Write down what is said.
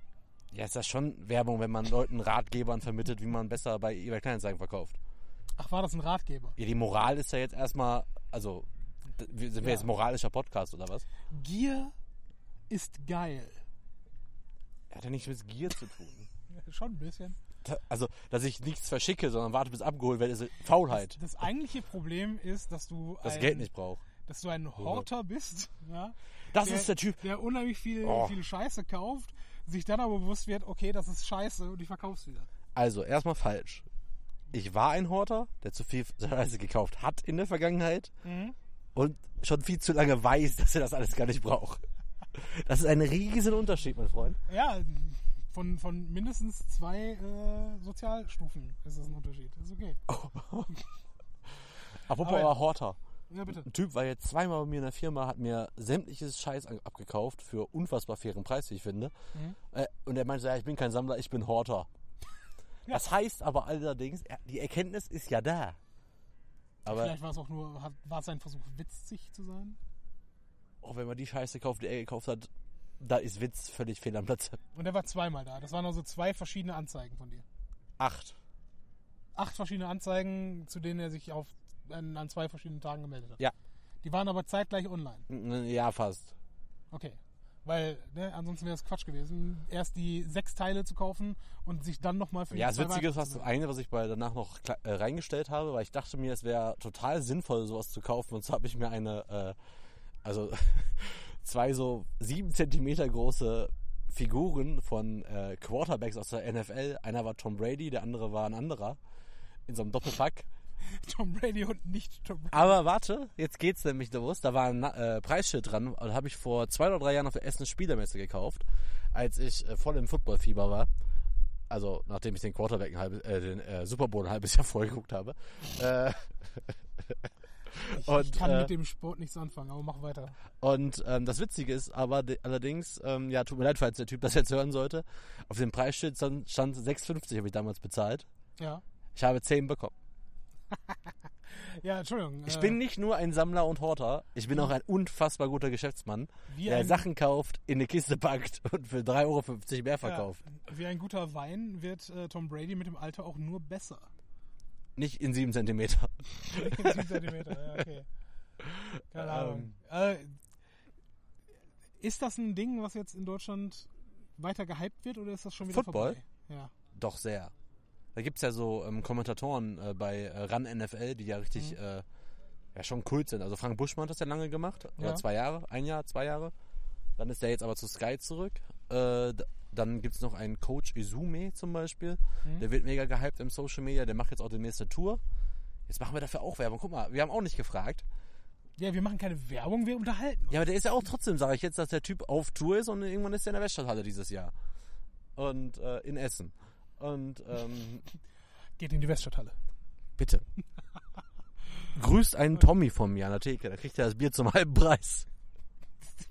Ja, ist das schon Werbung, wenn man Leuten Ratgebern vermittelt, wie man besser bei eBay Kleinanzeigen verkauft. Ach, war das ein Ratgeber? Ja, die Moral ist ja jetzt erstmal, also d- wir- sind wir Ja. jetzt moralischer Podcast oder was? Gier ist geil. Hat ja nichts mit Gier zu tun. Schon ein bisschen. also, dass ich nichts verschicke, sondern warte, bis abgeholt werde, ist Faulheit. Das eigentliche Problem ist, dass du Halt. Das ein, Geld nicht brauche. dass du ein Horter bist, ja, Das ist der Typ. der unheimlich viel, Oh. viel Scheiße kauft, sich dann aber bewusst wird, okay, das ist Scheiße und ich verkauf's wieder. Also, erstmal falsch. Ich war ein Horter, der zu viel Scheiße gekauft hat in der Vergangenheit und schon viel zu lange weiß, dass er das alles gar nicht braucht. Das ist ein riesen Unterschied, mein Freund. Ja, von, von mindestens zwei äh, Sozialstufen ist das ein Unterschied. Ist okay. Oh. Apropos Aber- aber Horter. Ja, bitte. Ein Typ war jetzt zweimal bei mir in der Firma, hat mir sämtliches Scheiß an- abgekauft für unfassbar fairen Preis, wie ich finde. Äh, und er meinte, ja, ich bin kein Sammler, ich bin Horter. Das heißt aber allerdings, er- die Erkenntnis ist ja da. Aber Vielleicht war es auch nur, hat- war es ein Versuch, witzig zu sein? auch wenn man die Scheiße kauft, die er gekauft hat, da ist Witz völlig fehl am Platz. Und er war zweimal da. Das waren also zwei verschiedene Anzeigen von dir. Acht. Acht verschiedene Anzeigen, zu denen er sich auf, an, an zwei verschiedenen Tagen gemeldet hat. Ja. Die waren aber zeitgleich online. N- Ja, fast. Okay. Weil, ne, ansonsten wäre es Quatsch gewesen, erst die sechs Teile zu kaufen und sich dann nochmal für Ja, die das zwei Witzige ist, weiteren was zu das melden. eine, was ich bei danach noch kla- äh, reingestellt habe, weil ich dachte mir, es wäre total sinnvoll, sowas zu kaufen. Und so habe ich mir eine, äh, also zwei so sieben Zentimeter große Figuren von äh, Quarterbacks aus der NFL. Einer war Tom Brady, der andere war ein anderer. In so einem Doppelpack. Tom Brady und nicht Tom Brady. Aber warte, jetzt geht's nämlich los. Da war ein äh, Preisschild dran. Und habe ich vor zwei oder drei Jahren auf der Essen Spielermesse gekauft, als ich äh, voll im Footballfieber war. Also, nachdem ich den Quarterback, ein halbes, äh, den äh, Super Bowl ein halbes Jahr vorgeguckt habe. Äh, ich und, kann äh, mit dem Sport nichts anfangen, aber mach weiter. Und ähm, das Witzige ist aber de- allerdings, ähm, ja, tut mir leid, falls der Typ das jetzt hören sollte, auf dem Preisschild stand, stand 6,50 habe ich damals bezahlt. Ja. Ich habe 10 bekommen. Ja, Mhm. Entschuldigung. Ich äh, bin nicht nur ein Sammler und Horter, ich bin auch ein unfassbar guter Geschäftsmann, Wie der ein- Sachen kauft, in eine Kiste packt und für 3,50 Euro mehr verkauft. Ja, wie ein guter Wein wird äh, Tom Brady mit dem Alter auch nur besser. Nicht in 7 Zentimeter. 7 Zentimeter, ja, okay. Ähm. Keine Ahnung. Äh, ist das ein Ding, was jetzt in Deutschland weiter gehypt wird oder ist das schon wieder Football? vorbei? Ja. Doch sehr. Da gibt es ja so ähm, Kommentatoren äh, bei äh, RAN NFL, die ja Mhm. richtig äh, ja, schon kult sind. Also Frank Buschmann hat das ja lange gemacht. Ja. Oder zwei Jahre, ein Jahr, zwei Jahre. Dann ist der jetzt aber zu Sky zurück. Äh, d- dann gibt es noch einen Coach Izume zum Beispiel. Mhm. Der wird mega gehypt im Social Media. Der macht jetzt auch demnächst eine Tour. Jetzt machen wir dafür auch Werbung. Guck mal, wir haben auch nicht gefragt. Ja, wir machen keine Werbung, wir unterhalten uns. Ja, aber der ist ja auch trotzdem, sage ich jetzt, dass der Typ auf Tour ist und irgendwann ist er in der Weststadthalle dieses Jahr. Und äh, in Essen. Und ähm, Geht in die Weststadthalle. Bitte. Grüßt einen Tommy von mir an der Theke, dann kriegt er das Bier zum halben Preis.